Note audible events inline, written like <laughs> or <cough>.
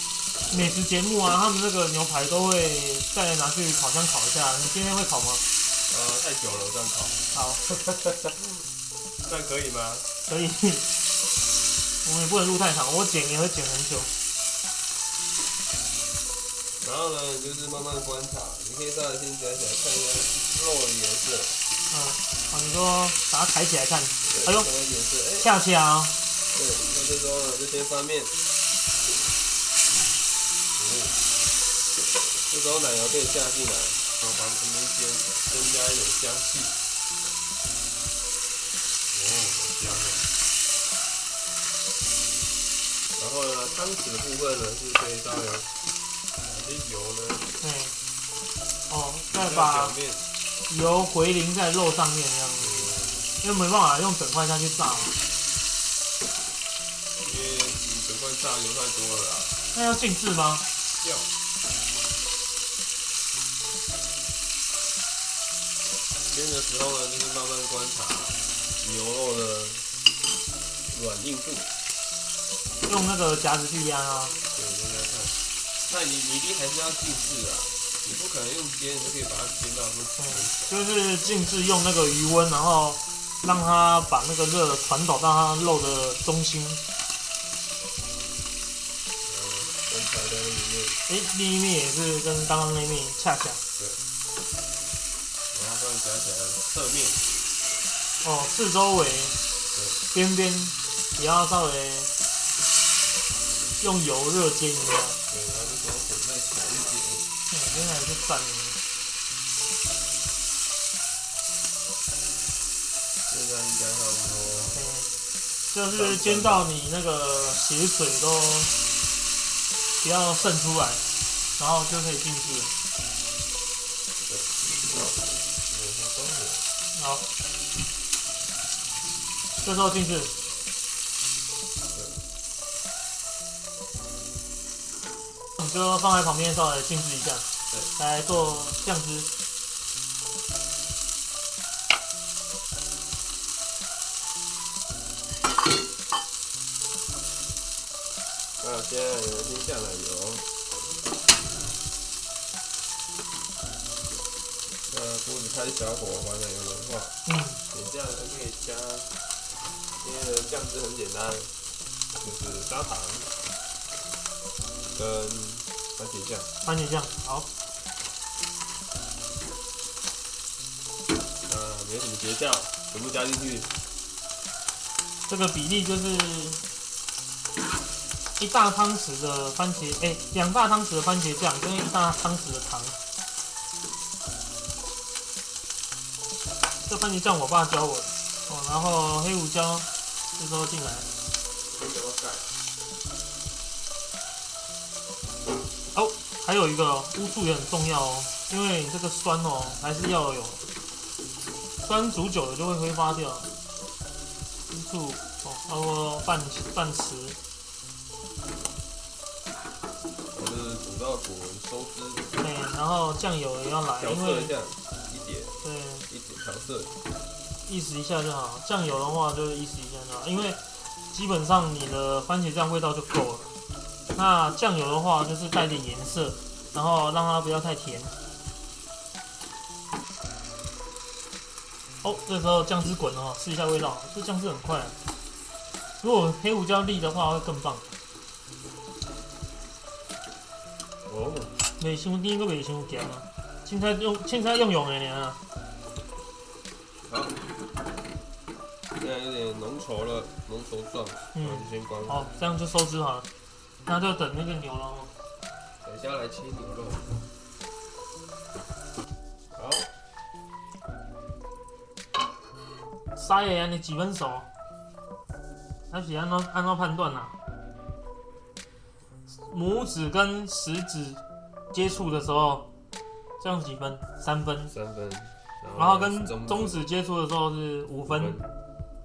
美食节目啊，他们那个牛排都会再拿去烤箱烤一下。你今天会烤吗？呃，太久了，我这样烤，好， <laughs> 这样可以吗？可以。 <laughs> 我们也不能录太长，我剪也会剪很久。然后呢，你就是慢慢观察，你可以稍微先夹起来看一下肉的颜色，嗯，好，你说把它抬起来看，哎对，呦看看颜色，哎，下起来啊、对，那这时候呢，就先翻面，哦，这时候奶油可以下进来，然后旁边先增加一点香气，哦，好香啊！然后呢，汤匙的部分呢是可以稍微把这油呢，对，哦，再在表把面，油回淋在肉上面这样子，嗯因为没办法用整块下去炸嘛，因为你整块炸油太多了啦。啊那要静置吗？要。煎的时候呢，就是慢慢观察牛肉的软硬度，用那个夹子去压啊。对，应该看。那你你一定还是要静置啊，你不可能用煎的就可以把它煎到很嗯很熟。就是静置用那个余温，然后让它把那个热传导到它肉的中心。然后分开在那里面，诶，第一面也是跟刚刚那面恰恰。然后把它夹起来侧面，哦，四周围对，边边也要稍微用油热煎一下。对，然后这时候火再小一点，嗯，现在就散了。现在应该差嗯，不多。就是煎到你那个血水都不要渗出来，然后就可以静置了。有些关火。好，这时候静置。你就放在旁边稍微静置一下，对来做酱汁。那现在有先下奶油，那锅子开小火把奶油融化，嗯，等一下呢可以加，因为酱汁很简单，就是砂糖跟番茄酱，番茄酱，好，Ờ, 那没什么诀窍，全部加进去，这个比例就是一大汤匙的番茄，哎、两大汤匙的番茄酱跟一大汤匙的糖。这番茄酱我爸教我的，哦，然后黑胡椒这时候进来，先给我盖。还有一个哦乌醋也很重要哦，因为你这个酸哦还是要有，酸煮久了就会挥发掉。乌醋哦，差不多半半匙，我是煮到滚，收汁，哎、然后酱油也要来，调因色为一下，一点对一点调色。意思一下就好。酱油的话就意思一下就好，因为基本上你的番茄酱味道就够了。那酱油的话就是带点颜色，然后让它不要太甜。哦，这时候酱汁滚了哦，试一下味道，这酱汁很快、啊。如果黑胡椒粒的话会更棒。哦，袂伤甜，佫袂伤咸啊。凊彩用凊彩用用的尔啊。好，现在有点浓稠了，浓稠状，嗯那我就先关。好，这样就收汁好了。那就等那个牛肉。等一下来切牛肉。好，沙爷安尼几分熟？他是按照按照判断呐、啊拇指跟食指接触的时候，这样几分？三分。三分，然后跟哦中中指接触的时候是五分，